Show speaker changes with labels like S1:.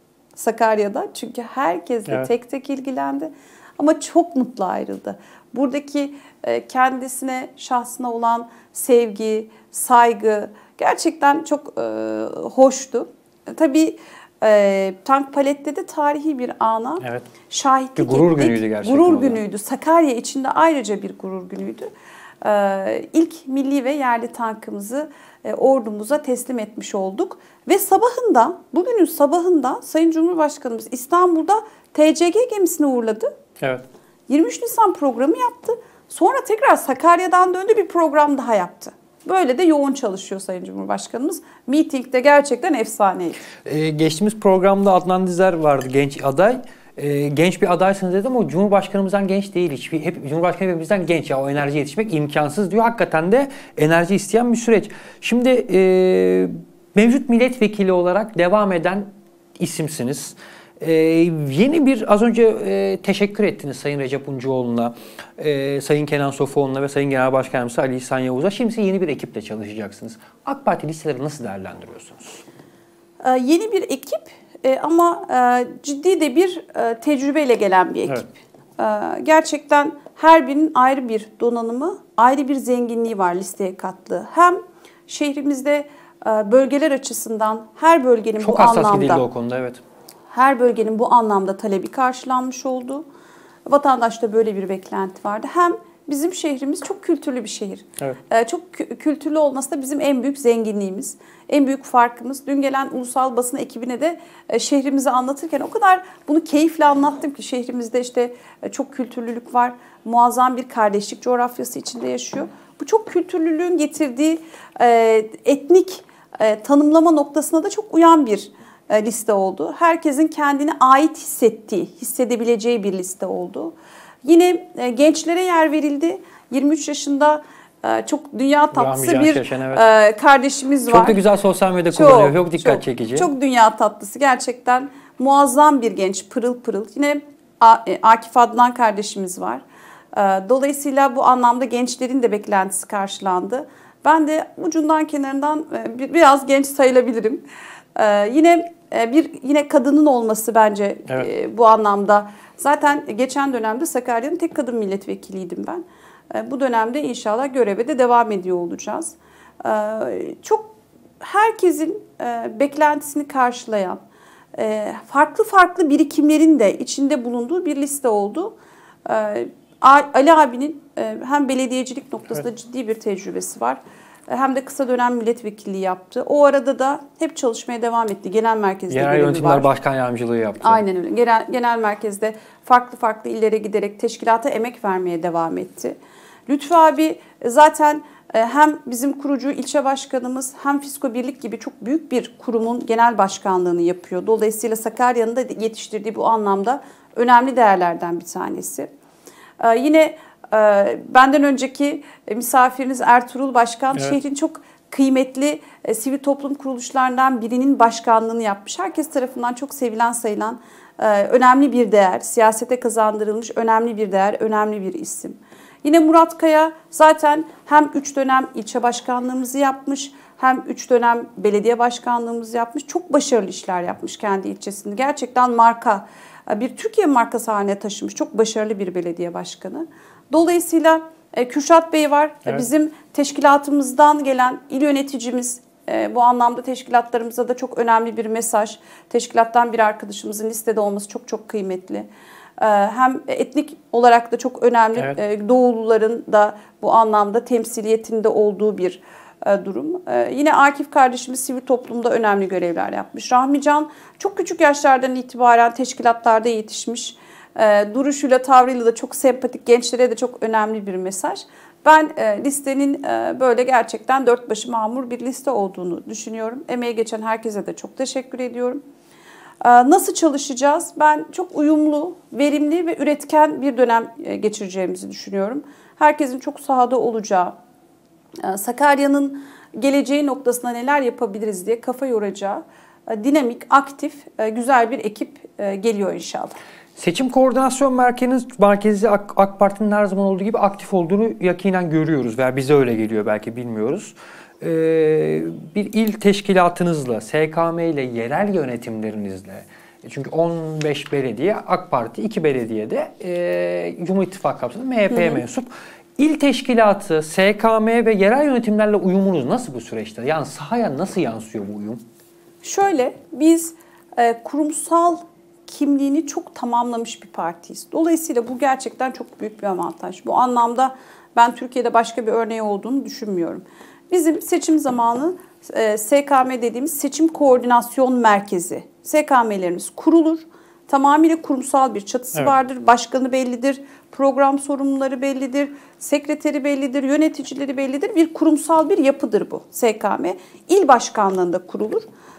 S1: Sakarya'da çünkü herkesle evet. tek tek ilgilendi ama çok mutlu ayrıldı. Buradaki kendisine, şahsına olan sevgi, saygı gerçekten çok e, hoştu. Tabii e, Tank Palet'te de tarihi bir ana evet. şahitlik bir
S2: gurur ettik. günüydü gerçekten.
S1: Gurur olarak. günüydü. Sakarya içinde ayrıca bir gurur günüydü. E, ilk milli ve yerli tankımızı e, ordumuza teslim etmiş olduk. Ve sabahında, bugünün sabahında Sayın Cumhurbaşkanımız İstanbul'da TCG gemisini uğurladı.
S2: Evet.
S1: 23 Nisan programı yaptı. Sonra tekrar Sakarya'dan döndü bir program daha yaptı. Böyle de yoğun çalışıyor Sayın Cumhurbaşkanımız. Meetingde gerçekten efsaneydi.
S2: Ee, geçtiğimiz programda Adnan Dizer vardı genç aday. Ee, genç bir adaysınız dedim ama Cumhurbaşkanımızdan genç değil hiçbir. Hep Cumhurbaşkanı hepimizden genç ya o enerji yetişmek imkansız diyor. Hakikaten de enerji isteyen bir süreç. Şimdi e, mevcut milletvekili olarak devam eden isimsiniz. Ee, yeni bir az önce e, teşekkür ettiniz Sayın Recep Uncuoğlu'na, e, Sayın Kenan Sofuoğlu'na ve Sayın Genel Başkanımız Ali İhsan Yavuz'a. Şimdi yeni bir ekiple çalışacaksınız. AK Parti listeleri nasıl değerlendiriyorsunuz?
S1: Ee, yeni bir ekip e, ama e, ciddi de bir e, tecrübeyle gelen bir ekip. Evet. E, gerçekten her birinin ayrı bir donanımı, ayrı bir zenginliği var listeye kattığı. Hem şehrimizde e, bölgeler açısından her bölgenin
S2: Çok
S1: bu anlamda...
S2: Çok hassas gidildi o konuda evet
S1: her bölgenin bu anlamda talebi karşılanmış oldu. Vatandaşta böyle bir beklenti vardı. Hem bizim şehrimiz çok kültürlü bir şehir. Evet. Ee, çok kültürlü olması da bizim en büyük zenginliğimiz, en büyük farkımız. Dün gelen ulusal basın ekibine de e, şehrimizi anlatırken o kadar bunu keyifle anlattım ki şehrimizde işte e, çok kültürlülük var. Muazzam bir kardeşlik coğrafyası içinde yaşıyor. Bu çok kültürlülüğün getirdiği e, etnik tanımlama noktasına da çok uyan bir liste oldu. Herkesin kendini ait hissettiği, hissedebileceği bir liste oldu. Yine e, gençlere yer verildi. 23 yaşında e, çok dünya tatlısı bir Şaşen, evet. E, kardeşimiz
S2: var. Çok da güzel sosyal medya kullanıyor. Çok dikkat çok, çekici.
S1: Çok dünya tatlısı. Gerçekten muazzam bir genç. Pırıl pırıl. Yine Akif Adnan kardeşimiz var. Dolayısıyla bu anlamda gençlerin de beklentisi karşılandı. Ben de ucundan kenarından biraz genç sayılabilirim. Yine bir yine kadının olması bence evet. bu anlamda Zaten geçen dönemde Sakarya'nın tek kadın milletvekiliydim ben. E, bu dönemde inşallah göreve de devam ediyor olacağız. E, çok herkesin e, beklentisini karşılayan, farklı farklı birikimlerin de içinde bulunduğu bir liste oldu. Ali abinin hem belediyecilik noktasında evet. ciddi bir tecrübesi var hem de kısa dönem milletvekilliği yaptı. O arada da hep çalışmaya devam etti. Genel merkezde
S2: Genel yönetimler var. başkan yardımcılığı yaptı.
S1: Aynen öyle. Genel, genel merkezde farklı farklı illere giderek teşkilata emek vermeye devam etti. Lütfü abi zaten e, hem bizim kurucu ilçe başkanımız hem Fisko Birlik gibi çok büyük bir kurumun genel başkanlığını yapıyor. Dolayısıyla Sakarya'nın da yetiştirdiği bu anlamda önemli değerlerden bir tanesi. E, yine benden önceki e, misafiriniz Ertuğrul Başkan evet. şehrin çok kıymetli e, sivil toplum kuruluşlarından birinin başkanlığını yapmış. Herkes tarafından çok sevilen sayılan e, önemli bir değer, siyasete kazandırılmış önemli bir değer, önemli bir isim. Yine Murat Kaya zaten hem 3 dönem ilçe başkanlığımızı yapmış, hem 3 dönem belediye başkanlığımızı yapmış. Çok başarılı işler yapmış kendi ilçesinde. Gerçekten marka, bir Türkiye markası haline taşımış. Çok başarılı bir belediye başkanı. Dolayısıyla e, Kürşat Bey var. Evet. Bizim teşkilatımızdan gelen il yöneticimiz e, bu anlamda teşkilatlarımıza da çok önemli bir mesaj. Teşkilattan bir arkadaşımızın listede olması çok çok kıymetli. E, hem etnik olarak da çok önemli. Evet. E, Doğuluların da bu anlamda temsiliyetinde olduğu bir e, durum. E, yine Akif kardeşimiz sivil toplumda önemli görevler yapmış. Rahmi Can çok küçük yaşlardan itibaren teşkilatlarda yetişmiş e, duruşuyla, tavrıyla da çok sempatik, gençlere de çok önemli bir mesaj. Ben e, listenin e, böyle gerçekten dört başı mamur bir liste olduğunu düşünüyorum. Emeğe geçen herkese de çok teşekkür ediyorum. E, nasıl çalışacağız? Ben çok uyumlu, verimli ve üretken bir dönem e, geçireceğimizi düşünüyorum. Herkesin çok sahada olacağı, Sakarya'nın geleceği noktasında neler yapabiliriz diye kafa yoracağı dinamik, aktif, güzel bir ekip geliyor inşallah.
S2: Seçim Koordinasyon Merkezi, merkezi AK, AK Parti'nin her zaman olduğu gibi aktif olduğunu yakinen görüyoruz veya bize öyle geliyor belki bilmiyoruz. Ee, bir il teşkilatınızla, SKM ile, yerel yönetimlerinizle, çünkü 15 belediye AK Parti, 2 belediye de e, Cumhur İttifakı kapsamında MHP'ye mensup. İl teşkilatı, SKM ve yerel yönetimlerle uyumunuz nasıl bu süreçte? Yani sahaya nasıl yansıyor bu uyum?
S1: Şöyle, biz e, kurumsal kimliğini çok tamamlamış bir partiyiz. Dolayısıyla bu gerçekten çok büyük bir avantaj. Bu anlamda ben Türkiye'de başka bir örneği olduğunu düşünmüyorum. Bizim seçim zamanı e, SKM dediğimiz seçim koordinasyon merkezi. SKM'lerimiz kurulur. Tamamıyla kurumsal bir çatısı evet. vardır. Başkanı bellidir, program sorumluları bellidir, sekreteri bellidir, yöneticileri bellidir. Bir kurumsal bir yapıdır bu SKM. İl başkanlığında kurulur